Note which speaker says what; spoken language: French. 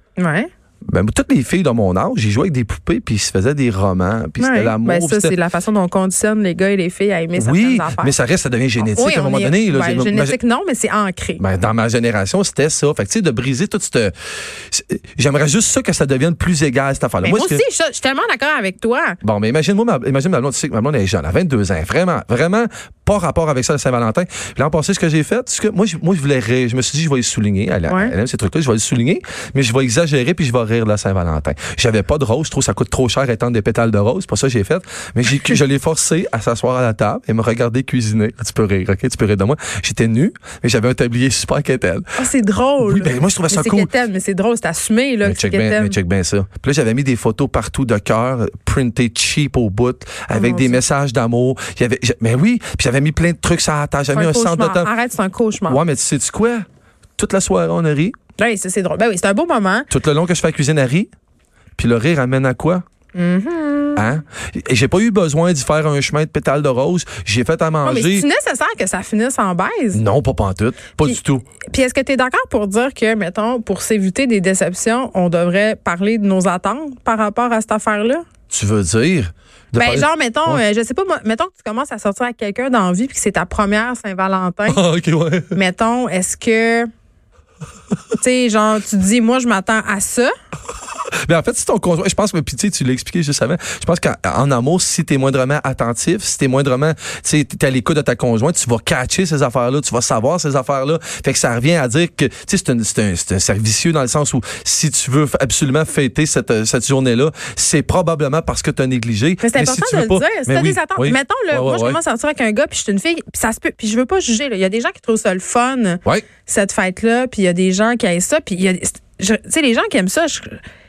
Speaker 1: Ouais.
Speaker 2: Ben, moi, toutes les filles de mon âge, j'ai joué avec des poupées puis ils se faisaient des romans, puis
Speaker 1: Ouais.
Speaker 2: c'était l'amour.
Speaker 1: Ben,
Speaker 2: puis
Speaker 1: ça,
Speaker 2: c'était-
Speaker 1: c'est la façon dont on conditionne les gars et les filles à aimer
Speaker 2: oui,
Speaker 1: certaines affaires. Ah,
Speaker 2: mais ça reste, ça devient génétique
Speaker 1: Oui,
Speaker 2: à un
Speaker 1: on
Speaker 2: moment
Speaker 1: est-
Speaker 2: donné. Là,
Speaker 1: ben,
Speaker 2: j'ai-
Speaker 1: génétique, non, mais c'est ancré.
Speaker 2: Ben, dans ma génération, c'était ça. Fait que, tu sais, de briser toute cette. c'est- J'aimerais juste ça que ça devienne plus égal, cette affaire-là.
Speaker 1: Mais
Speaker 2: Moi,
Speaker 1: Ben, moi
Speaker 2: ce
Speaker 1: aussi,
Speaker 2: que-
Speaker 1: je je suis tellement d'accord avec toi.
Speaker 2: Bon, mais imagine-moi, ma, imagine ma blonde, tu sais que ma blonde est jeune, elle a 22 ans. Vraiment, vraiment, pas rapport avec ça, la Saint-Valentin. Puis L'an passé, ce que j'ai fait, c'est que moi, je, moi, je voulais rire. Je me suis dit, je vais le souligner. Elle,
Speaker 1: Ouais.
Speaker 2: elle aime ces trucs-là, je vais le souligner, mais je vais exagérer puis je vais rire de la Saint-Valentin. J'avais pas de rose, je trouve que ça coûte trop cher étendre des pétales de rose. C'est pas ça que j'ai fait. Mais j'ai, je l'ai forcé à s'asseoir à la table et me regarder cuisiner. Là, tu peux rire, OK? Tu peux rire de moi. J'étais nu, mais j'avais un tablier super quétaine.
Speaker 1: Ah, c'est drôle.
Speaker 2: Oui, ben, moi, je trouvais
Speaker 1: Mais
Speaker 2: ça
Speaker 1: c'est
Speaker 2: cool.
Speaker 1: quétaine, mais c'est drôle, c'est assumé, là,
Speaker 2: Mais
Speaker 1: que c'est
Speaker 2: check bien
Speaker 1: quétaine.
Speaker 2: mais check bien ça. Puis là, j'avais mis des photos partout de cœur, printé cheap au bout, avec
Speaker 1: Oh mon
Speaker 2: des
Speaker 1: Dieu.
Speaker 2: messages d'amour. Il y avait, j'a- mais oui, puis j'avais mis plein de trucs sur la table.
Speaker 1: C'est
Speaker 2: J'avais
Speaker 1: un
Speaker 2: mis un centre de
Speaker 1: cauchemar.
Speaker 2: temps.
Speaker 1: Arrête, c'est un cauchemar.
Speaker 2: Ouais, mais tu sais-tu quoi? Toute la soirée, on a ri.
Speaker 1: Ouais, ça, c'est drôle. Ben oui, c'est un beau moment.
Speaker 2: Tout le long que je fais la cuisine, elle rit. Puis le rire amène à quoi?
Speaker 1: Mm-hmm.
Speaker 2: Hein? Et j'ai pas eu besoin d'y faire un chemin de pétales de rose. J'ai fait à
Speaker 1: Non, mais
Speaker 2: manger.
Speaker 1: c'est nécessaire que ça finisse en baise.
Speaker 2: Non, pas pantoute. Pas
Speaker 1: Puis-
Speaker 2: du tout.
Speaker 1: Puis est-ce que tu es d'accord pour dire que, mettons, pour s'éviter des déceptions, on devrait parler de nos attentes par rapport à cette affaire-là?
Speaker 2: Tu veux dire? de
Speaker 1: Ben,
Speaker 2: parler-
Speaker 1: genre, mettons,
Speaker 2: Ouais.
Speaker 1: euh, je sais pas, moi, mettons que tu commences à sortir avec quelqu'un dans la vie puis que c'est ta première Saint-Valentin.
Speaker 2: Ah, ok, ouais.
Speaker 1: mettons, est-ce que. Tu sais, genre, tu dis, moi, je m'attends à ça.
Speaker 2: Mais ben, en fait, si ton conjoint, je pense que puis tu sais, tu l'as expliqué juste avant, je pense qu'en en amour, si t'es moindrement attentif, si t'es moindrement, tu sais, t'es à l'écoute de ta conjointe, tu vas catcher ces affaires-là, tu vas savoir ces affaires-là. Fait que ça revient à dire que, tu sais, c'est un, c'est un, c'est un servicieux dans le sens où si tu veux f- absolument fêter cette, euh, cette journée-là, c'est probablement parce que t'as négligé.
Speaker 1: Mais c'est
Speaker 2: si
Speaker 1: important
Speaker 2: tu
Speaker 1: de
Speaker 2: veux
Speaker 1: le
Speaker 2: pas-
Speaker 1: dire. Si
Speaker 2: mais
Speaker 1: t'as
Speaker 2: oui,
Speaker 1: des attentes.
Speaker 2: oui.
Speaker 1: Mettons, là,
Speaker 2: Ouais, ouais,
Speaker 1: moi, je
Speaker 2: ouais.
Speaker 1: commence à sortir avec un gars puis je suis une fille, puis ça se peut. Puis je veux pas juger, là. Il y a des gens qui trouvent ça le fun.
Speaker 2: Ouais.
Speaker 1: cette fête-là, puis il y a des gens qui aiment ça, puis il y a... je- Tu sais, les gens qui aiment ça, je-